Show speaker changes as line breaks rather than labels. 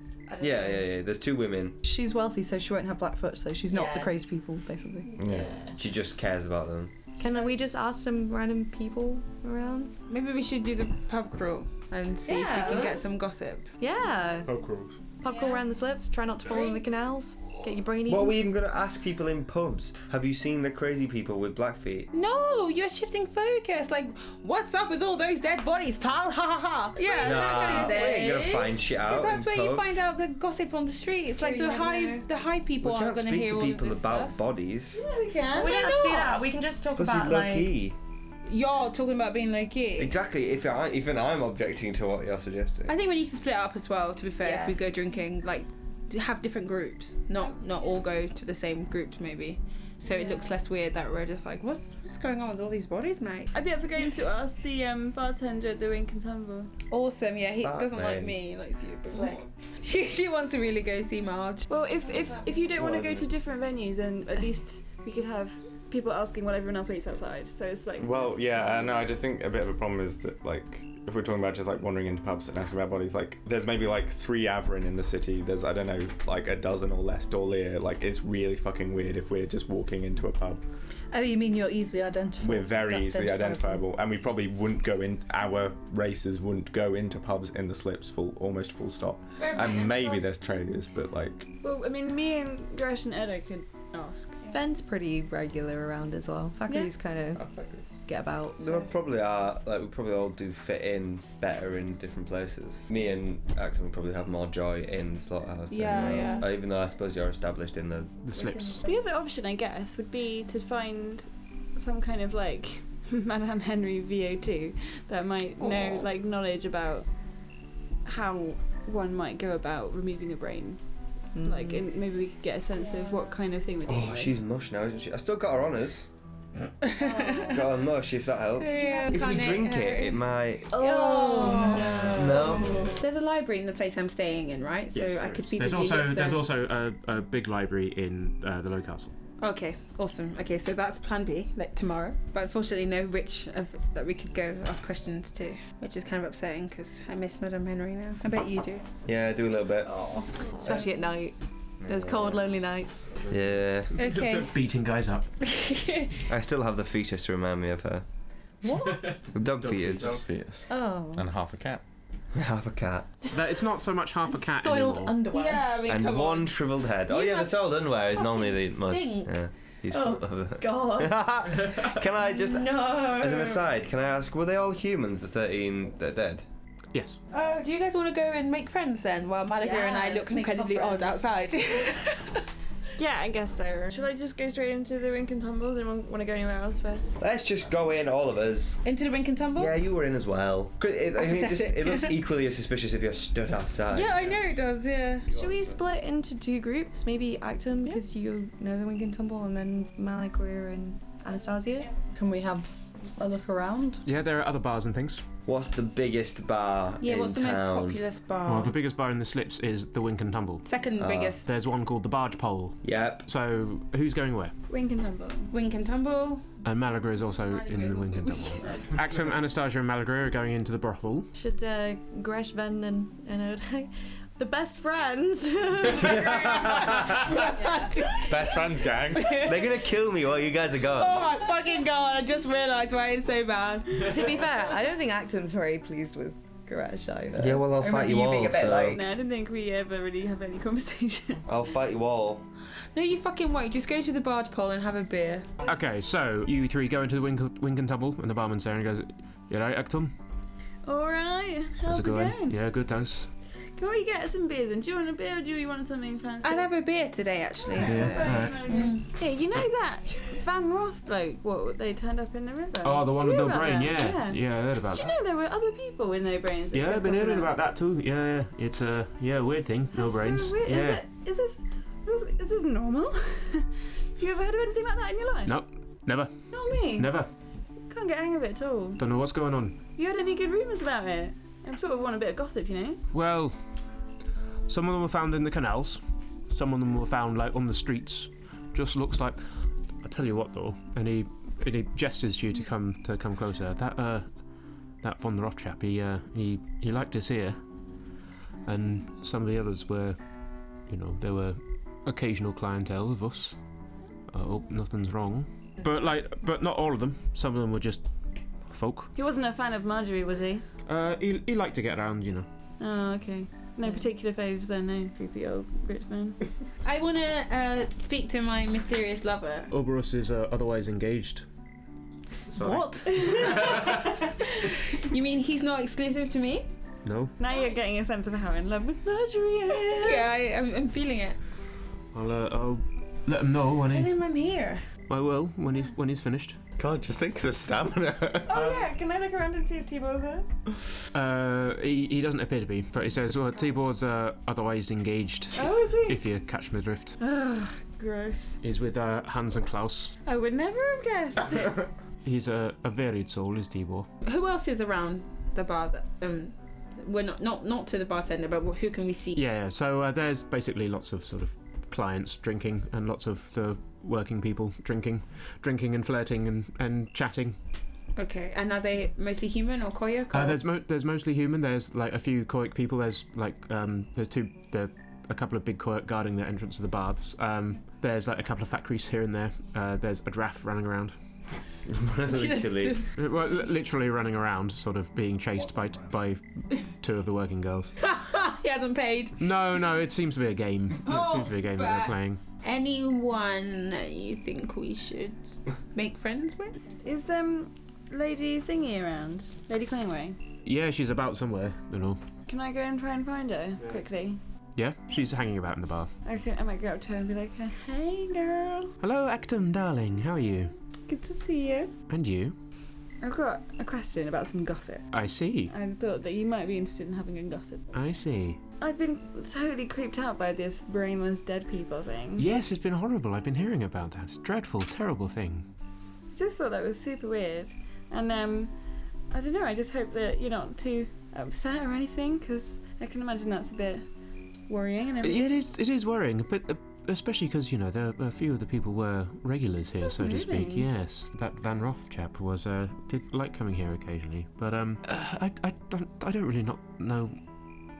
I don't
Yeah,
know.
yeah, yeah. There's two women.
She's wealthy, so she won't have Blackfoot, so she's not the
Yeah.
crazy people, basically.
Yeah.
She just cares about them.
Can we just ask some random people around?
Maybe we should do the pub crawl and see if we
Yeah.
can get some gossip.
Yeah.
Oh, cool.
Pub crawl around the slips. Try not to fall in the canals. Get your brain eaten.
What are we even gonna ask people in pubs? Have you seen the crazy people with black feet?
No, you're shifting focus. Like, what's up with all those dead bodies, pal? Ha ha ha. Yeah,
Nah,
that's
we
what
ain't gonna find shit out.
Because that's
in
where you
pubs.
find out the gossip on the street. It's like
True,
the
you never
high,
know.
the high people
We can't
aren't going
speak
hear
to
all of
people
this
about
stuff.
bodies.
Yeah, we can.
We don't have
Why
to do
not?
that. We can just talk
Supposed to
about
be low
like
key.
You're talking about being low key.
Exactly. If I even I'm objecting to what you're suggesting.
I think we need to split up as well. To be fair,
Yeah.
if we go drinking, like to have different groups, not not all go to the same groups maybe. So it looks less weird that we're just like, what's what's going on with all these bodies, mate?
I'd be up for going to ask the um, bartender at the Wink and Tumble.
Awesome, yeah. He
Fuck,
doesn't like
man.
me. He likes you. But
It's like-
she she wants to really go see Marge.
Well, if if, if you don't want to
Whatever.
go to different venues, then at least we could have people asking what everyone else waits outside. So it's like
Well, yeah, uh, no, I just think a bit of a problem is that, like, if we're talking about just like wandering into pubs and asking about bodies, like, there's maybe like three Averin in the city. There's, I don't know, like a dozen or less Dorlier. Like, it's really fucking weird if we're just walking into a pub.
Oh, you mean you're easily identifiable?
We're very easily identifiable, and we probably wouldn't go in, our racers wouldn't go into pubs in the slips full, almost full stop. And maybe there's traders, but like,
Well, I mean, me and Gresh and Edda could ask.
Ben's pretty regular around as well. Faculty's kind of get about.
So we probably are like we probably all do fit in better in different places. Me and Acton probably have more joy in the slaughterhouse. than
Yeah,
anywhere else.
yeah.
Uh, Even though I suppose you're established in the
The slips.
The other option, I guess, would be to find some kind of like Madame Henry VO2 that might know
Aw.
like knowledge about how one might go about removing a brain. Like, and maybe we could get a sense of what kind of thing we're dealing
Oh,
with.
she's mush now, isn't she? I still got her honours. got her mush, if that helps.
Yeah,
If we
can't
drink it,
her.
it might.
Oh,
No.
There's a library in the place I'm staying in, right? So
Yes,
I
there
could
is.
feed
There's
the
also there's also a, a big library in uh, the Low Castle.
Okay, awesome. Okay, so that's plan B, like tomorrow. But unfortunately, no rich of, that we could go ask questions to, which is kind of upsetting because I miss Madame Henry now. I bet you do.
Yeah, do a little bit.
Especially at night. Those cold, lonely nights.
Yeah.
Okay.
Beating guys up.
I still have the fetus to remind me of her. What? Dog, fetus.
Oh.
and half a cat.
I have a cat.
That- it's not so much half a cat
Soiled
anymore.
underwear.
I mean,
and one shriveled head. oh,
You
yeah, the
must
soiled underwear is normally the
fucking
most.
stink.
Yeah. He's
Oh,
full of
God.
uh,
Can I just.
No.
As an aside, can I ask, were they all humans, the 13 that are dead?
Yes.
Oh, do you guys want to go and make friends then while Malaga and I
Yeah,
look
let's make
incredibly
friends.
odd outside?
Yeah, I guess so. Should I just go straight into the Rink and Tumbles? Anyone want to go anywhere else first?
Let's just go in, all of us.
Into the wink and tumble?
Yeah, you were in as well. 'Cause It, I mean, it, just, it looks equally as suspicious if you're stood outside.
Yeah, I know it does, yeah.
Should we split into two groups? Maybe Actum, because you know the Wink and Tumble, and then Malagreer and Anastasia?
Can we have a look around?
Yeah, there are other bars and things.
What's the biggest bar
Yeah,
in
what's the most
town?
populous bar?
Well, the biggest bar in the slips is the Wink and Tumble.
Second biggest
There's one called the Barge Pole.
Ah. Yep.
So who's going where?
Wink and Tumble.
wink and tumble.
And Malaga is also in the Wink and Tumble. Actum, Anastasia, and Malaga are going into the brothel.
Should uh, Gresh, Ven, and, and Oda- the best friends. yeah.
best friends gang.
They're gonna kill me while you guys are
Oh
gone.
my fucking god, I just realised why it's so bad.
to be fair, I don't think Actum's very pleased with Garage either.
Yeah, well, I'll
I
fight
remember
you, all.
being a bit
so
like-
No, I don't think we ever really have any conversation.
I'll fight you all.
No, you fucking won't. Just go to the barred pole and have a beer.
Okay, so you three go into the Wink, Wink and Tumble, and the barman's there and goes, You right, Actum?
All right, how's it
going?
going?
Yeah, good, thanks.
Can we get some beers? And do you want a beer or do you want something fancy?
I'll have a beer today, actually. so- Mm.
Yeah, alright.
Hey, you know that Van Roth bloke? What they turned up in the river?
Oh, the one
Do
with
you
no
know
brain,
about that?
yeah.
yeah.
Yeah, I heard about
Do you
that.
know there were other people with no brains? that
Yeah,
kept
I've been
popping
hearing
up?
about that too. Yeah, yeah. it's a yeah weird thing. No
That's
brains.
So weird.
Yeah.
Is, it, is this is, is this normal? you ever heard of anything like that in your life?
Nope. Never.
Not me.
Never.
Can't get hang of it at all.
Don't know what's going on.
You heard any good rumours about it? I sort of want a bit of gossip, you know.
Well, some of them were found in the canals. Some of them were found like on the streets. Just looks like. I tell you what though, and he and he gestures to you to come to come closer. That uh, that von Roth chap. He uh, he he liked his ear, and some of the others were, you know, there were occasional clientele of us. I hope nothing's wrong. But like, but not all of them. Some of them were just folk.
He wasn't a fan of Marjorie, was he?
Uh, he, he liked to get around, you know.
Oh, okay. No particular faves then, no creepy old rich man.
I want to uh, speak to my mysterious lover.
Oberus is uh, otherwise engaged.
What? you mean he's not exclusive to me?
No,
Now you're getting a sense of how in love with Marjorie I am.
Yeah, I, I'm, I'm feeling it.
I'll uh, I'll let him know when
Tell
he.
him I'm here.
I will when he's when he's finished.
God, just think of the stamina.
Oh yeah, can I look around and see if T-Ball's there?
Uh, he, he doesn't appear to be, but he says, well, Tibor's uh, otherwise engaged,
Oh, is he?
if you catch my drift.
Ugh, gross.
He's with uh, Hans and Klaus.
I would never have guessed.
He's a, a varied soul, is Tibor.
Who else is around the bar? That, um, we're not not not to the bartender, but who can we see?
Yeah, yeah, so uh, there's basically lots of sort of clients drinking and lots of the working people drinking, drinking and flirting and, and chatting.
Okay, and are they mostly human or koya?
Uh, there's mo- there's mostly human. There's like a few Koic people. There's like um, there's two there a couple of big Koic guarding the entrance of the baths. Um, there's like a couple of fat crease here and there. Uh, there's a giraffe running around.
Literally.
Uh, Well, li- literally running around, sort of being chased by t- by two of the working girls.
he hasn't paid.
No, no, it seems to be a game. it seems to be a game that
fuck.
they're playing.
Anyone you think we should make friends with?
Is um Lady Thingy around? Lady Clingway.
Yeah, she's about somewhere, you know.
Can I go and try and find her quickly?
Yeah, she's hanging about in the bar.
I can. I might go up to her and be like, "Uh, "Hey, girl,
Hello, Actum, darling. How are you?
good to see you."
And you?
I've got a question about some gossip.
I see.
I thought that you might be interested in having a gossip.
I see.
I've been totally creeped out by this brainless dead people thing.
Yes, it's been horrible. I've been hearing about that. It's a dreadful, terrible thing.
Just thought that was super weird, and um, I don't know. I just hope that you're not too upset or anything, because I can imagine that's a bit worrying and everything.
It is. It is worrying, but. Uh, Especially because you know there a few of the people were regulars here, so to speak.
really?
Yes, that Van Roth chap was uh, did like coming here occasionally, but um, uh, I, I don't I don't really not know